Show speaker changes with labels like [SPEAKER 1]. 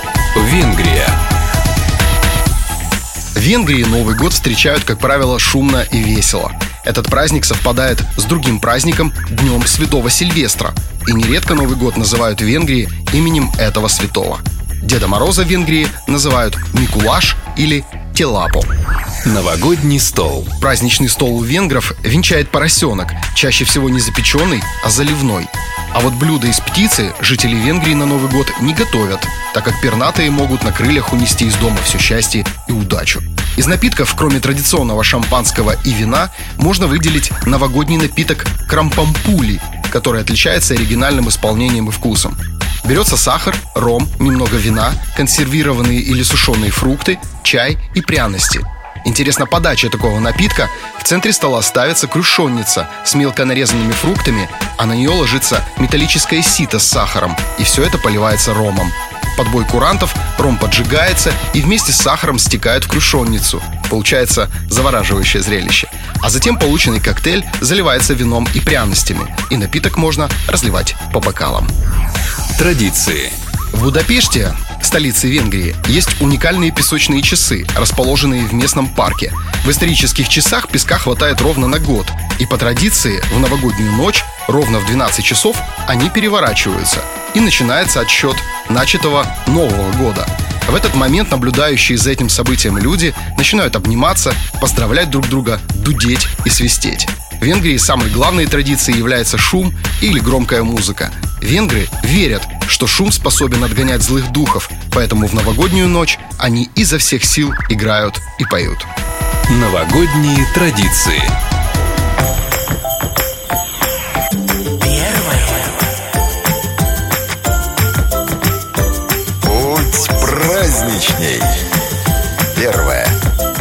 [SPEAKER 1] Венгрия.
[SPEAKER 2] В Венгрии Новый год встречают, как правило, шумно и весело. Этот праздник совпадает с другим праздником – Днем Святого Сильвестра. И нередко Новый год называют в Венгрии именем этого святого. Деда Мороза в Венгрии называют Микулаш или Телапо.
[SPEAKER 1] Новогодний стол.
[SPEAKER 2] Праздничный стол у венгров венчает поросенок, чаще всего не запеченный, а заливной. А вот блюда из птицы жители Венгрии на Новый год не готовят, так как пернатые могут на крыльях унести из дома все счастье и удачу. Из напитков, кроме традиционного шампанского и вина, можно выделить новогодний напиток крампампули, который отличается оригинальным исполнением и вкусом. Берется сахар, ром, немного вина, консервированные или сушеные фрукты, чай и пряности – Интересно, подача такого напитка в центре стола ставится крушенница с мелко нарезанными фруктами, а на нее ложится металлическое сито с сахаром, и все это поливается ромом. Под бой курантов ром поджигается и вместе с сахаром стекает в крушенницу. Получается завораживающее зрелище. А затем полученный коктейль заливается вином и пряностями, и напиток можно разливать по бокалам.
[SPEAKER 1] Традиции.
[SPEAKER 2] В Будапеште столице Венгрии, есть уникальные песочные часы, расположенные в местном парке. В исторических часах песка хватает ровно на год, и по традиции в новогоднюю ночь, ровно в 12 часов, они переворачиваются, и начинается отсчет начатого Нового года. В этот момент наблюдающие за этим событием люди начинают обниматься, поздравлять друг друга, дудеть и свистеть. В Венгрии самой главной традицией является шум или громкая музыка. Венгры верят, что шум способен отгонять злых духов, поэтому в новогоднюю ночь они изо всех сил играют и поют.
[SPEAKER 1] Новогодние традиции.
[SPEAKER 3] Путь праздничней. Первое.